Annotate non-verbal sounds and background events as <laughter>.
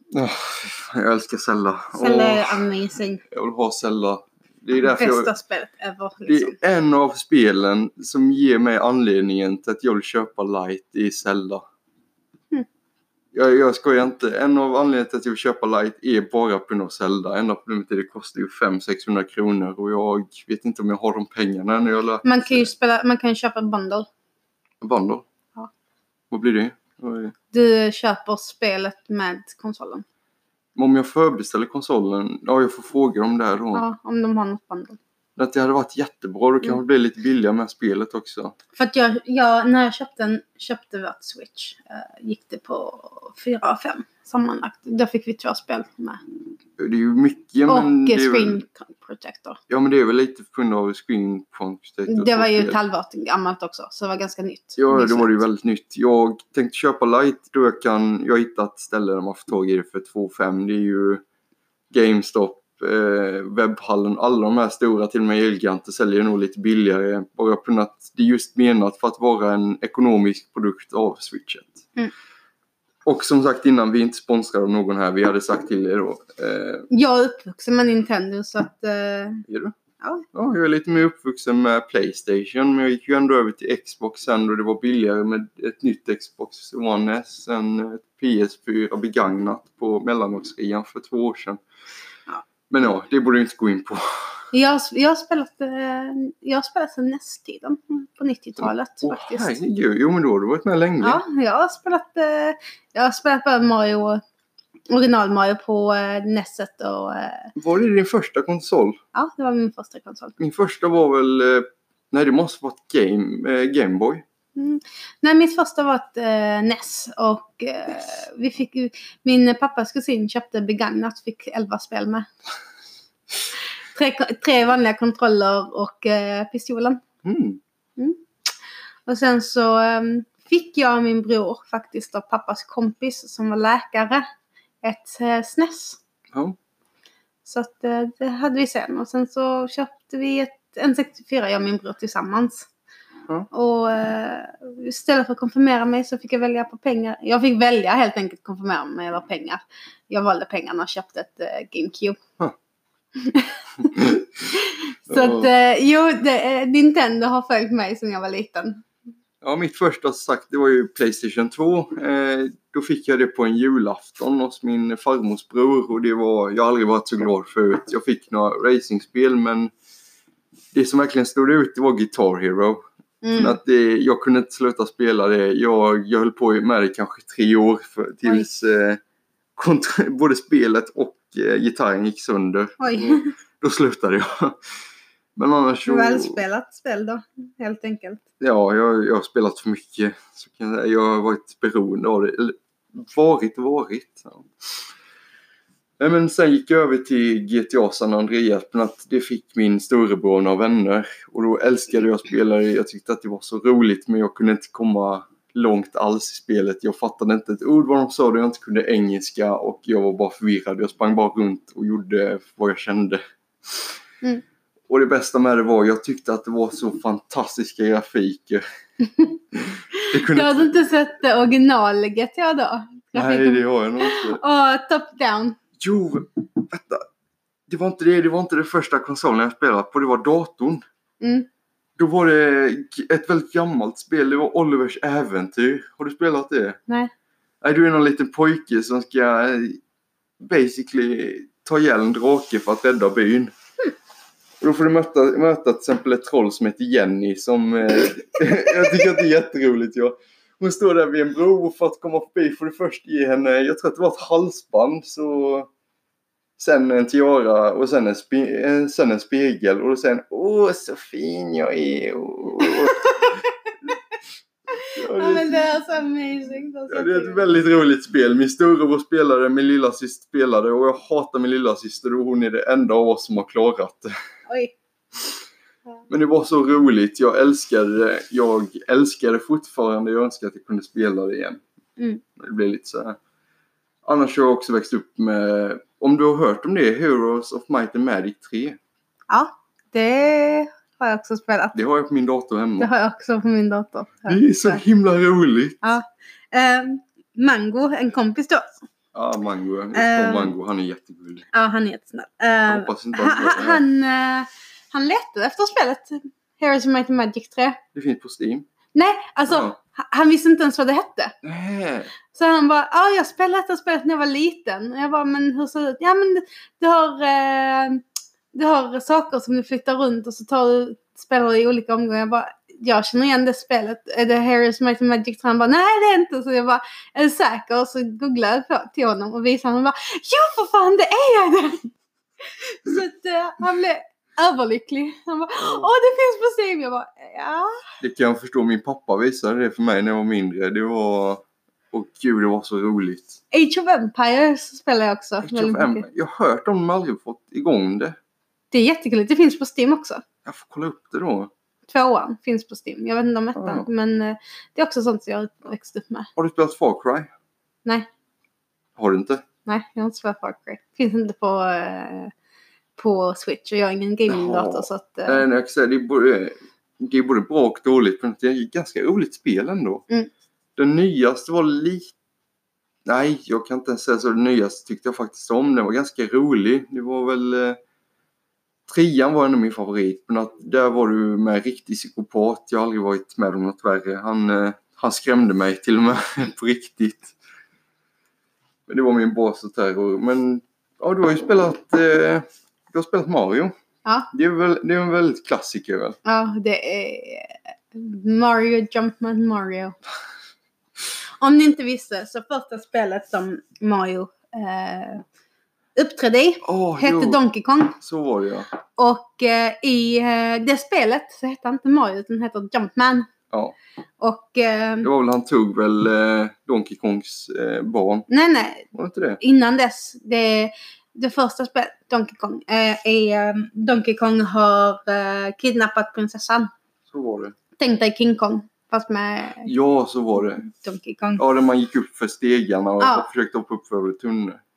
Åh, jag älskar Zelda. Zelda Åh, är amazing. jag vill ha Zelda. Det är därför Bästa jag... spelet ever. Det Liksom. är en av spelen som ger mig anledningen till att jag vill köpa Light i Zelda. Mm. Jag, jag skojar inte. En av anledningarna till att jag vill köpa Light är bara på grund av Zelda. Enda problemet är att det kostar ju 500-600 kronor och jag vet inte om jag har de pengarna när jag lär Man kan ju spela, man kan ju köpa bundle. Bundle. Ja. Vad blir det? Vad är det? Du köper spelet med konsolen. Men Om jag förbeställer konsolen? Ja, jag får fråga dem där då. Ja, om de har något bundle. Att det hade varit jättebra. Då kan Mm. det bli lite billigare med spelet också. För att jag, jag när jag köpte, en, köpte vårt switch eh, gick det på 4 av 5 sammanlagt. Där fick vi två spel med. Det är ju mycket. men och det eh, är väl- screen protector. Ja men det är väl lite på grund av screen protector. Det var ju på ett spel. halvår gammalt också så det var ganska nytt. Ja det Nytt var det ju släppt. väldigt nytt. Jag tänkte köpa light då jag kan. Jag har hittat ställen där man får tag i det för 2,5. Det är ju GameStop, eh, webbhallen, alla de här stora, till och med Elgiganten säljer nog lite billigare. Bara på grund av att det är just menat för att vara en ekonomisk produkt av switchet. Mm. Och som sagt innan, vi är inte sponsrade av någon här. Vi hade sagt till er då. Eh, Jag är uppvuxen med Nintendo så att eh, Är du? Ja. ja. Jag är lite mer uppvuxen med Playstation men jag gick ju ändå över till Xbox sen då det var billigare med ett nytt Xbox One S än ett PS4 begagnat på mellandagsrean för två år sedan. Ja. Men ja, det borde vi inte gå in på. jag, jag har spelat, eh, jag har spelat sedan nästtiden på 90-talet Åh faktiskt. herregud, jo men då har du varit med länge. Ja, jag har spelat, eh, jag har spelat både Mario, original Mario på eh, Nesset och eh, Var det din första konsol? ja, det var min första konsol. Min första var väl, eh, nej det måste varit Game, eh, Gameboy. Nej, mitt första var ett eh, NES och eh, vi fick ju, min pappas kusin köpte begagnat, fick 11 spel med. Tre, ko- tre vanliga kontroller och eh, pistolen. Mm. Och sen så eh, fick jag och min bror faktiskt av pappas kompis som var läkare ett eh, SNES. Ja. Så att, eh, det hade vi sen och sen så köpte vi ett N64 jag och min bror tillsammans. Ja. Och eh, istället för att konfirmera mig så fick jag välja på pengar. Jag fick välja helt enkelt konfirmera mig eller pengar. Jag valde pengarna och köpte ett eh, GameCube. <laughs> Huh. så att eh, jo, det, eh, Nintendo har följt mig sedan jag var liten. Ja, mitt första sagt det var ju Playstation 2. Eh, då fick jag det på en julafton hos min farmors bror och det var, jag har aldrig varit så glad förut. Jag fick några racingspel men det som verkligen stod ut det var Guitar Hero. Mm. Att det, jag kunde inte sluta spela det. Jag, jag höll på med det kanske tre år för, tills eh, kont- både spelet och eh, gitarren gick sönder. Oj, <laughs> Då slutade jag. <laughs> Men annars så... välspelat spel då, helt enkelt. Ja, jag, jag har spelat för mycket. Så kan jag, säga. jag har varit beroende av det. Eller, varit, varit. Ja. Nej, men sen gick jag över till GTA San Andreas, men att det fick min storebror och några vänner. Och då älskade jag att spela det. Jag tyckte att det var så roligt, men jag kunde inte komma långt alls i spelet. Jag fattade inte ett ord vad de sa, då jag inte kunde engelska och jag var bara förvirrad. Jag sprang bara runt och gjorde vad jag kände. Mm. Och det bästa med det var, jag tyckte att det var så fantastiska <laughs> grafiker. det Du har inte sett det original GTA då? Nej, det har jag nog inte. Och Top Down. Jo, vänta. Det var inte det, det var inte det första konsolen jag spelade på, det var datorn. Mm. Då var det g- ett väldigt gammalt spel, det var Olivers äventyr. Har du spelat det? Nej. Nej, Äh, du är någon liten pojke som ska eh, basically ta ihjäl en drake för att rädda byn. Och då får du möta, möta till exempel ett troll som heter Jenny som... Eh, <laughs> jag tycker att det är jätteroligt. Ja. Hon står där vid en bro och för att komma förbi får du först ge henne, jag tror att det var ett halsband, så... Sen en tiara och sen en, spe, eh, sen en spegel och då säger hon Åh, så fin jag är! Och, <laughs> Ja, men det är så amazing. så Ja, det är kul. ett väldigt roligt spel. Min storebror spelade, min lillasyster spelade och jag hatar min lillasyster och hon är det enda av oss som har klarat det. Oj. Men det var så roligt. Jag älskade det. Jag älskar det fortfarande. Jag önskar att jag kunde spela det igen. Mm. Det blir lite så här. Annars har jag också växt upp med, om du har hört om det, Heroes of Might and Magic 3. Ja, det har jag också spelat. Det har jag på min dator Det hemma. har jag också på min dator. Det är så himla roligt! Eh, Mango, en kompis då. Ja, ah, Mango. Jag Ehm. får Mango, han är jättegullig. Ja, han är jättesnäll. Eh, Jag hoppas inte han, han hör det han, här. han, eh, han letade efter spelet. Heroes of Might and Magic 3. Det finns på Steam. Nej, alltså Ja. ha- han visste inte ens vad det hette. Nej. Så han bara, ja jag spelade detta spelet när jag var liten. Och jag bara, men hur ser det ut? Ja men det- det har, eh, det har saker som du flyttar runt och så tar du, spelar du i olika omgångar. Jag bara, jag känner igen det spelet. Är det Harry's Might and Magic 3? Han bara, nej det är inte. Så jag bara, är du säker? Och så googlade jag på, till honom och visade honom. Och bara, jo för fan det är det! <laughs> så att eh, han blev överlycklig. Han bara, åh det finns på Steam! Jag bara, ja. Det kan jag förstå. Min pappa visade det för mig när jag var mindre. Det var... Åh gud, det var så roligt. Age of Empires spelar jag också. Age väldigt of mycket. Empires. Jag har hört om de aldrig fått igång det. Det är jättekulligt. Det finns på Steam också. Jag får kolla upp det då. Tvåan finns på Steam. Jag vet inte om ettan. Ah. Men eh, det är också sånt som jag har växt upp med. Har du spelat Far Cry? Nej. Har du inte? Nej, jag har inte spelat Far Cry. Finns inte på, eh, på Switch och jag har ingen gaming-dator Jaha. så att... eh, Nej, nej, jag kan säga, det, är både, det är både bra och dåligt, men det är ett ganska roligt spel ändå. Mm. Den nyaste var lite... Nej, jag kan inte ens säga så. Den nyaste tyckte jag faktiskt om. Den var ganska rolig. Det var väl... Eh... Trean var ändå min favorit, men att där var du med en riktig psykopat. Jag har aldrig varit med om något värre. Han, eh, han skrämde mig till och med <laughs> på riktigt. Men det var min bas och terror. Men ja, du har ju spelat, eh, du har spelat Mario. Ja. Det är, väl, det är en väldigt klassiker väl? Ja, det är eh, Mario Jumpman Mario. Om ni inte visste så första spelet som Mario eh, uppträdde i Åh, hette jo, Donkey Kong. så var det ja. Och eh, i eh, det spelet så hette han inte Mario utan heter Jumpman. ja. Och... Eh, Det var väl han tog väl eh, Donkey Kongs eh, barn. Nej, nej. Var det inte det? Innan dess, det, det första spelet, Donkey Kong, eh, är eh, Donkey Kong har eh, kidnappat prinsessan. Så var det. Tänk dig King Kong, fast med Ja, så var det. Donkey Kong. Ja, där man gick upp för stegarna och, Ja. och försökte hoppa upp för tunnor.